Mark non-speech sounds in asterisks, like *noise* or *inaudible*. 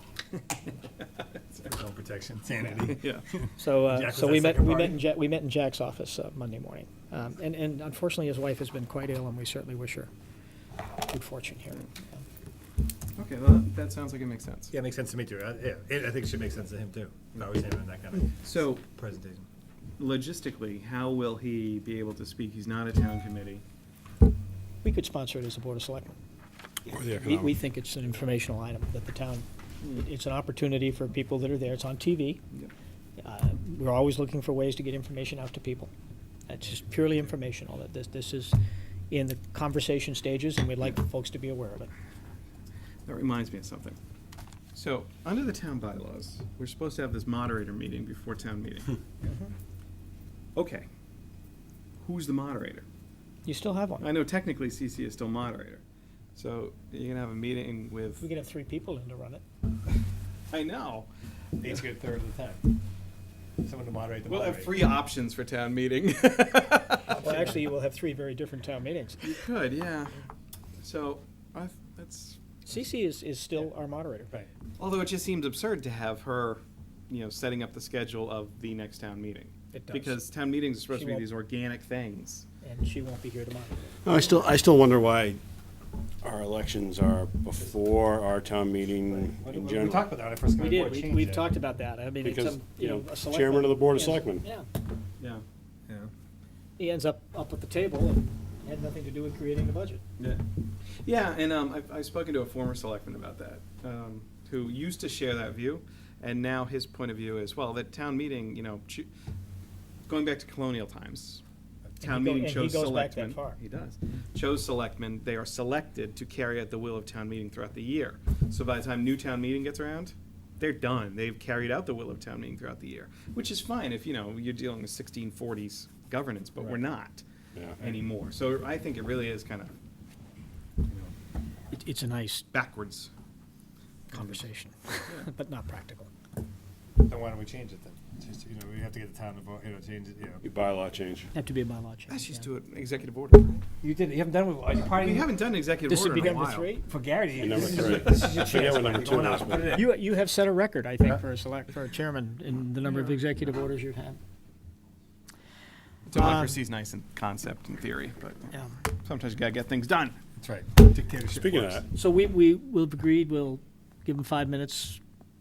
Personal protection, sanity. Yeah. So, uh, Jack was so that we met, second we met party? in Jack, we met in Jack's office uh, Monday morning. Um, And, and unfortunately, his wife has been quite ill, and we certainly wish her good fortune here. *laughs* Okay, well, that- that sounds like it makes sense. Yeah, makes sense to me too. Uh, Yeah, it- I think it should make sense to him too. If I was him in that kind of So presentation. logistically, how will he be able to speak? He's not a town committee. We could sponsor it as a Board of Selectmen. Or the We, we economic? think it's an informational item that the town, it's an opportunity for people that are there. It's on TV. Yep. Uh, We're always looking for ways to get information out to people. It's just purely informational, that this, this is in the conversation stages, and we'd like folks to be aware of it. That reminds me of something. So, under the town bylaws, we're supposed to have this moderator meeting before town *laughs* meeting. Mm-hmm. Okay. Who's the moderator? You still have I one. know technically CC is still moderator. So you're gonna have a meeting with. We could have three people in to run it. I know. Needs to get a third of the time. Someone to moderate the We'll have moderator. free options for town meeting. *laughs* Well, actually, you will have three very different town meetings. you could, yeah. So I, that's CC is, is still our moderator. Right. although it just seems absurd to have her, you know, setting up the schedule of the next town meeting. It does. Because town meetings are supposed She to be won't- these organic things. And she won't be here tomorrow. No, I still, I still wonder why our elections are before our town meeting What- in what- We talked general. about that when I We first got on did, board. we, change we've it. talked about that. I mean, it's Because, some, you know, a selectman- chairman of the board of Yeah, selectmen. Yeah, Yeah. Yeah. he ends up, up at the table and had nothing to do with creating the budget. Yeah, yeah, and um, I've, I've spoken to a former selectman about that, um, who used to share that view, and now his point of view is well that town meeting, you know, choo- going back to colonial times, town he go- meeting and he chose goes back selectmen. that far. He does chose selectmen. They are selected to carry out the will of town meeting throughout the year. So by the time new town meeting gets around. They're done. They've carried out the will of town meeting throughout the year, which is fine if you know you're dealing with 1640s governance, but we're Right. not Yeah. anymore. So I think it really is kind of It, it's a nice backwards. conversation, *laughs* but not practical. Then why don't we change it then? Just, you know, we have to get the town to vote, you know, change it, you know. Your bylaw change. Have to be a bylaw Let's just yeah. do an executive order. You did, you haven't done it, you We probably, haven't done an executive This would order be in a number while. three? for Gary. And number this is- three. This is your I forget chance. what number Go two on is, out, but- put it in. You, you have set a record, I think, for a select, for a chairman in the number of executive orders you've had. Democracy is nice in concept and theory, but Yeah. sometimes you gotta get things done. That's right. Dictatorship Speaking of works. that, So we, we, we've agreed, we'll give him five minutes,